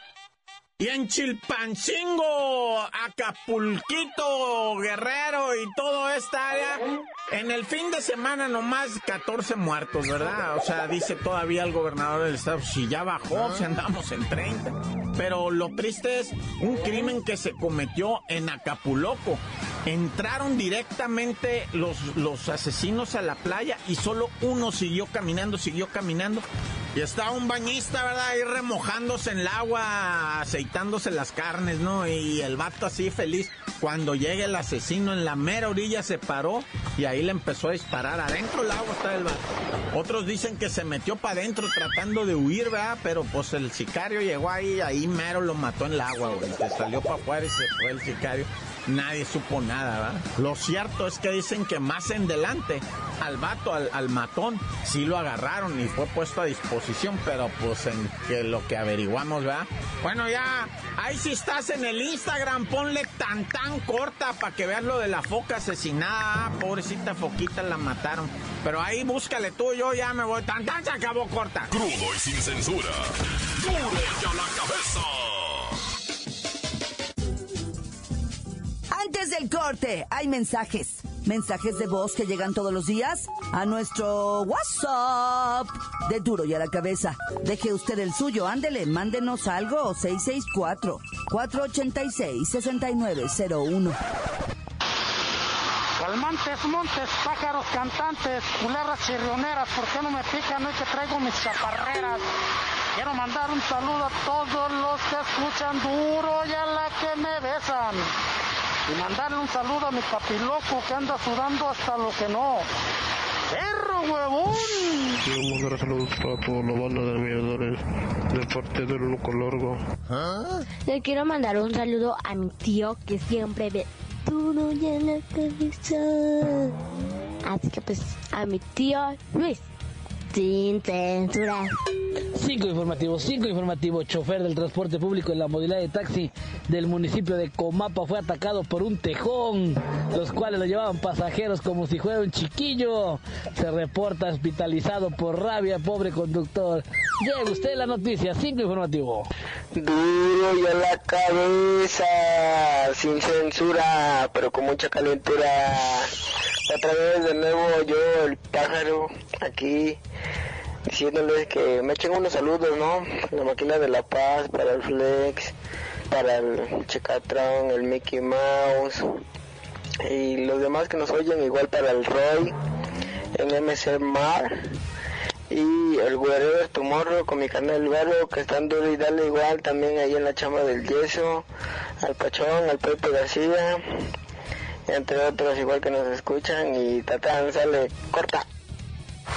Y en Chilpancingo, Acapulquito, Guerrero y toda esta área, en el fin de semana nomás 14 muertos, ¿verdad? O sea, dice todavía el gobernador del estado, si ya bajó, si andamos en 30. Pero lo triste es un crimen que se cometió en Acapulco. Entraron directamente los, los asesinos a la playa y solo uno siguió caminando, siguió caminando. Y estaba un bañista, ¿verdad? Ahí remojándose en el agua, aceitándose las carnes, ¿no? Y el vato así feliz. Cuando llega el asesino en la mera orilla se paró y ahí le empezó a disparar. Adentro del agua está el vato. Otros dicen que se metió para adentro tratando de huir, ¿verdad? Pero pues el sicario llegó ahí, ahí mero lo mató en el agua, güey. Se salió para afuera y se fue el sicario nadie supo nada, ¿verdad? Lo cierto es que dicen que más en delante al vato, al, al, matón, sí lo agarraron y fue puesto a disposición, pero pues en que lo que averiguamos, ¿verdad? Bueno, ya, ahí si estás en el Instagram, ponle tan tan corta para que veas lo de la foca asesinada. Pobrecita foquita la mataron. Pero ahí búscale tú, yo ya me voy. Tan tan se acabó corta. Crudo y sin censura. Duro la cabeza. Antes del corte, hay mensajes. Mensajes de voz que llegan todos los días a nuestro WhatsApp de Duro y a la Cabeza. Deje usted el suyo, ándele, mándenos algo. 664-486-6901. Calmantes, montes, pájaros, cantantes, culeras chirrioneras, ¿por qué no me pican hoy que traigo mis chaparreras? Quiero mandar un saludo a todos los que escuchan duro y a la que me besan. Y mandarle un saludo a mi papiloco que anda sudando hasta lo que no. ¡Perro huevón! Quiero mandar saludos para toda la banda de admiradores de parte del Loco Largo. Le quiero mandar un saludo a mi tío que siempre ve duro y en la cabeza. Así que pues a mi tío Luis. Sin censura. Cinco informativos, cinco informativos. Chofer del transporte público en la modalidad de taxi del municipio de Comapa fue atacado por un tejón, los cuales lo llevaban pasajeros como si fuera un chiquillo. Se reporta hospitalizado por rabia, pobre conductor. Lleve usted la noticia, cinco informativo. Duro y a la cabeza, sin censura, pero con mucha calentura. Otra vez de nuevo yo, el pájaro, aquí diciéndoles que me echen unos saludos, ¿no? La máquina de La Paz, para el Flex, para el Checatron, el Mickey Mouse y los demás que nos oyen, igual para el Roy, el MC Mar y el Guerrero Tomorrow con mi canal Vero que están duro y dale igual también ahí en la chamba del yeso, al Pachón, al Pepe García, entre otros igual que nos escuchan y Tatán sale corta.